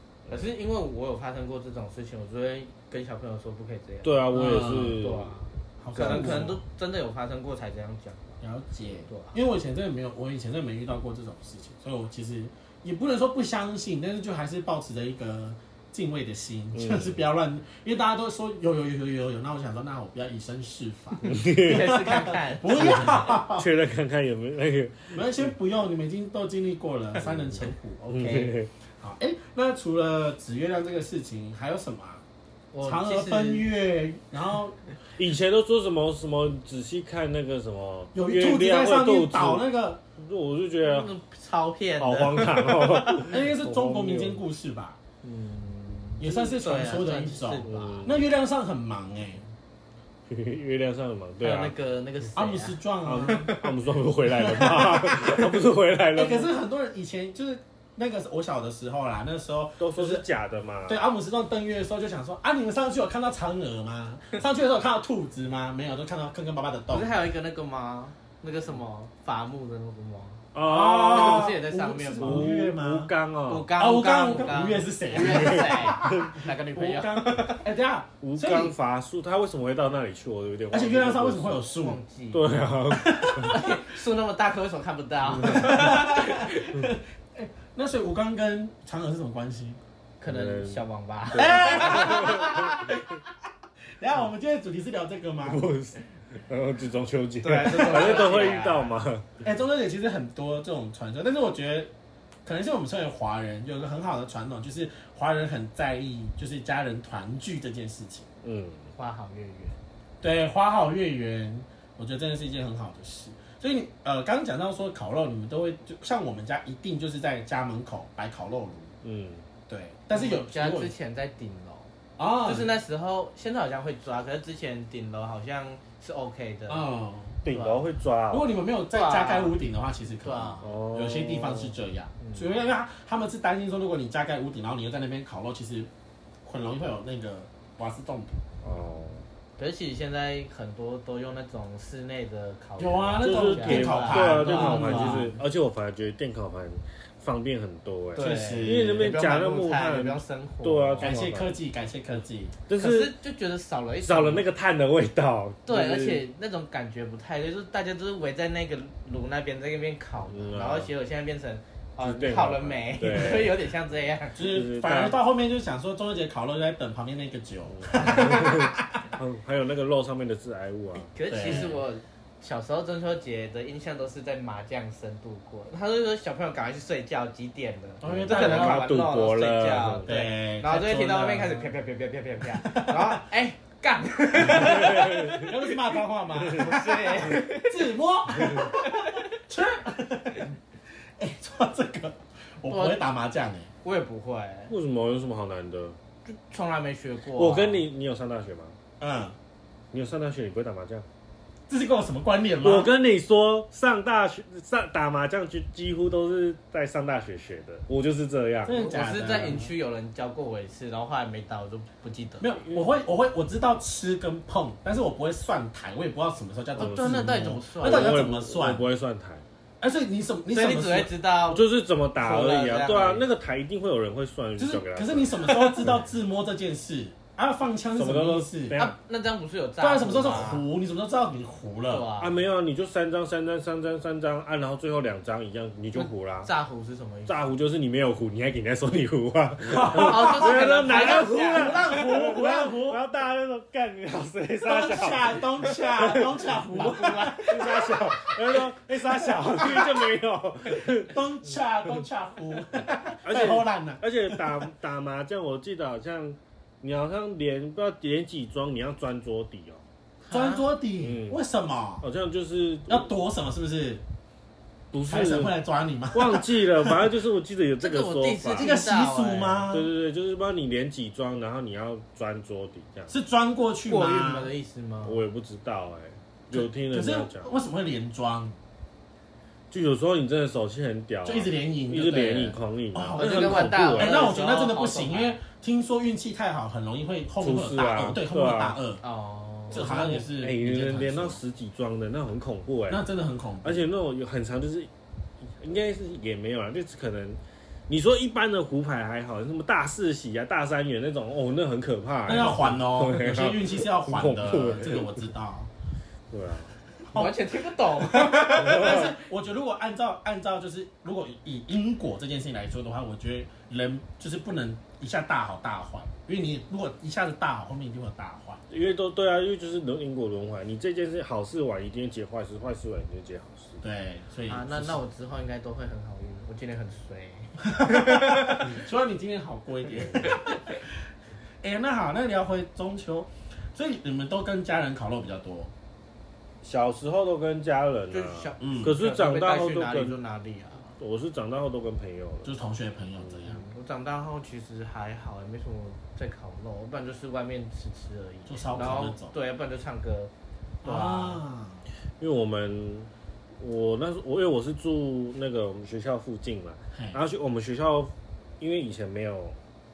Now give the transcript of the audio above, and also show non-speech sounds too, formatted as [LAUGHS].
可是因为我有发生过这种事情，我就会跟小朋友说不可以这样。对啊，我也嗯是。对啊，好可能酷可哦能都真的有发生过才这样讲。了解，对啊因为我以前真的没有，我以前真的没遇到过这种事情，所以我其实也不能说不相信，但是就还是保持着一个敬畏的心，嗯就是不要乱，因为大家都说有有有有有有，那我想说，那我不要以身试 [LAUGHS] 法，你可以试看看。不要，[LAUGHS] [LAUGHS] 确认看看有没有那个。没关系，不用，你们已经都经历过 [LAUGHS] 了，三人成虎，OK。好，嗯哎、那除了指月亮这个事情，还有什么、啊？我嫦其娥实奔月，然后 [LAUGHS] 以前都说什么什么，仔细看那个什么有一月兔子在亮上或肚面子，倒那个，我就觉得那个超骗好的。荒唐哦。 [LAUGHS] [LAUGHS] 那应该是中国民间故事吧，嗯，也算是传说的一对啊算是种。吧嗯那月亮上很忙哎、月亮上的嘛，对还有啊那，个那个谁啊哦阿姆斯壮啊， [LAUGHS] 他们说不是回来了吗？他不是回来了哎，可吗？是很多人以前就是那个我小的时候啦，那时候都说是假的嘛。对，阿啊姆斯壮登月的时候就想说啊，你们上去有看到嫦娥 [LAUGHS] 吗？上去的时候有看到兔子吗？没有，都看到坑坑巴巴的不洞是。还有一个那个吗？那个什么伐木的那个吗？那个哦不是也在上面吴吗？吴越吗吴刚吴哦，啊，刚，吴刚吴吴刚，刚吴越是谁啊吴？越是谁？哪个女朋吴友？刚，哎，等一下，吴所以刚伐树，他为什么会到那里去？我有点而忘记且月亮上为什么会有树？忘记。 [LAUGHS] 对啊，树那么大棵，为什么看 [LAUGHS] 不到？那所以吴刚跟嫦娥是什么关系？可能小王吧。等一下，我们今天的主题是聊这个吗？不是，然后就中秋节，对啊就中秋节啊反正都会遇到嘛。哎、中秋节其实很多这种传说，但是我觉得可能是我们身为华人有一个很好的传统，就是华人很在意就是家人团聚这件事情。嗯，花好月圆。对，花好月圆，我觉得真的是一件很好的事。所以你呃，刚刚讲到说烤肉，你们都会就像我们家一定就是在家门口摆烤肉炉，嗯，对。但是有我嗯家如果之前在顶楼，啊，就是那时候，现在好像会抓，可是之前顶楼好像是 OK 的。嗯，顶楼会抓如哦果你们没有在家盖屋顶的话，其实可对啊以。哦，有些地方是这样，嗯主要因为他他们是担心说，如果你加盖屋顶，然后你又在那边烤肉，其实很容易会有那个瓦斯中毒。哦，可是其实现在很多都用那种室内的烤有啊那哦就种是电电烤盘对啊，对电烤盘对就啊是，而且我反而觉得电烤盘方便很多哎。确对实，因为那也边不用夹买那木木炭，也炭不，用生火。哎对啊感谢科技，感谢科技。但可是是就觉得少了一种少了那个炭的味道。对，就而是且那种感觉不太对，就是大家都是围在那个炉那边在那边烤嘛嗯啊然后结果现在变成就哦是对烤了没，对所 [LAUGHS] 以有点像这样。就是反而到后面就想说，中秋节烤肉就在等旁边那个酒。嗯，还有那个肉上面的致癌物啊，可是其实我小时候中秋节的印象都是在麻将声度过，他就说小朋友赶快去睡觉，几点了？哦因为不大可家能都烤忙完赌肉了博睡了觉，对。对，然后就会听到外面开始太啪多了啪啪啪啪啪啪，然后哎干， [LAUGHS] 刚刚是骂脏话吗？对，自摸，吃。哎，说到这个，我不会打麻将哎。我也不会，为什么有什么好难的？就从来没学过啊。我跟你，你有上大学吗？嗯，你有上大学，你不会打麻将？这是跟我什么关联吗？我跟你说，上大学上打麻将就几乎都是在上大学学的，我就是这样。真的假我的？是在营区有人教过我一次，然后后来没打，我就不记得。没有，我会，我会，我知道吃跟碰，但是我不会算台，我也不知道什么时候叫做哦自对摸。那到底怎么算那到底要怎么我算不？会算台，而且你什么，你所什以么你只时会候？知道，就是怎么打而已除了这啊。样对啊而，已那个台一定会有人会算，就是就给，他可是算你什么时候知道自摸这件事？啊，放枪是什什么么都意思？怎对样啊，那这样不是有诈？啊，什么时候是？胡？你什么时候知道你胡对了？啊吧？没有啊，你就三张三张三张三张啊，然后最后两张一样，你就胡啦。诈胡是什么意思？炸胡就是你没有胡，你还给人家说你胡啊。哦，就是可我觉得能哪个胡胡啊烂胡，胡烂胡，然后大家那种干你老师，哎傻东下东小，下东下胡， [LAUGHS] 哎傻小，然后说哎傻小， [LAUGHS] 这个就没有。东下东下胡，而被胡且烂了。而且打打麻将，我记得好像你好像连不知道连几庄，你要钻桌底哦，钻桌底，嗯为什么？好像就是要躲什么？是不是？不财神会是来抓你吗？忘记了，反正就是我记得有这个这个我说第一次法这听。个习俗吗？哎对对对，就是不知道你连几庄，然后你要钻桌底这样，是钻过去过运吗的？意思吗？我也不知道哎、有听可人是家讲，为什么会连装？就有时候你真的手气很屌啊、就一直连赢，一直对不对连你。狂赢啊，哦那我觉很得恐完怖蛋了哎欸，那我觉得那真的不行，哦因为听说运气太好，很容易会后面会有大出事二，啊对，后面会有大二，哦，这好像也是哎、一件连连传到说十几庄的那很恐怖哎、那真的很恐怖。而且那种有很长就是，应该是也没有啦，就是可能你说一般的胡牌还好，什么大四喜啊、大三元那种，哦，那很可怕、那欸，要还哦，对啊有些运气是要还很恐怖欸的，这个我知道。对 [LAUGHS] 啊，完全听不懂。但是我觉得，如果按照按照就是，如果以因果这件事情来说的话，我觉得人就是不能一下大好大坏，因为你如果一下子大好，后面一定会有大坏。因为都对啊，因为就是轮因果轮回，你这件事好事晚一定会结坏事，坏事晚一定会结好事。对，所以啊，那那我之后应该都会很好运，我今天很衰。希望你今天好过一点。 [LAUGHS] 哎、那好，那聊回中秋，所以你们都跟家人烤肉比较多。小时候都跟家人就是啊，小，嗯，可是长大后被都带去哪里就跟，哪里啊。我是长大后都跟朋友了。就是同学朋友这样，我长大后其实还好，也没什么在烤肉，不然就是外面吃吃而已。做烧烤然后那种对，要不然就唱歌。对啊，啊，因为我们我那时候我因为我是住那个我们学校附近嘛，嘿然后去我们学校，因为以前没有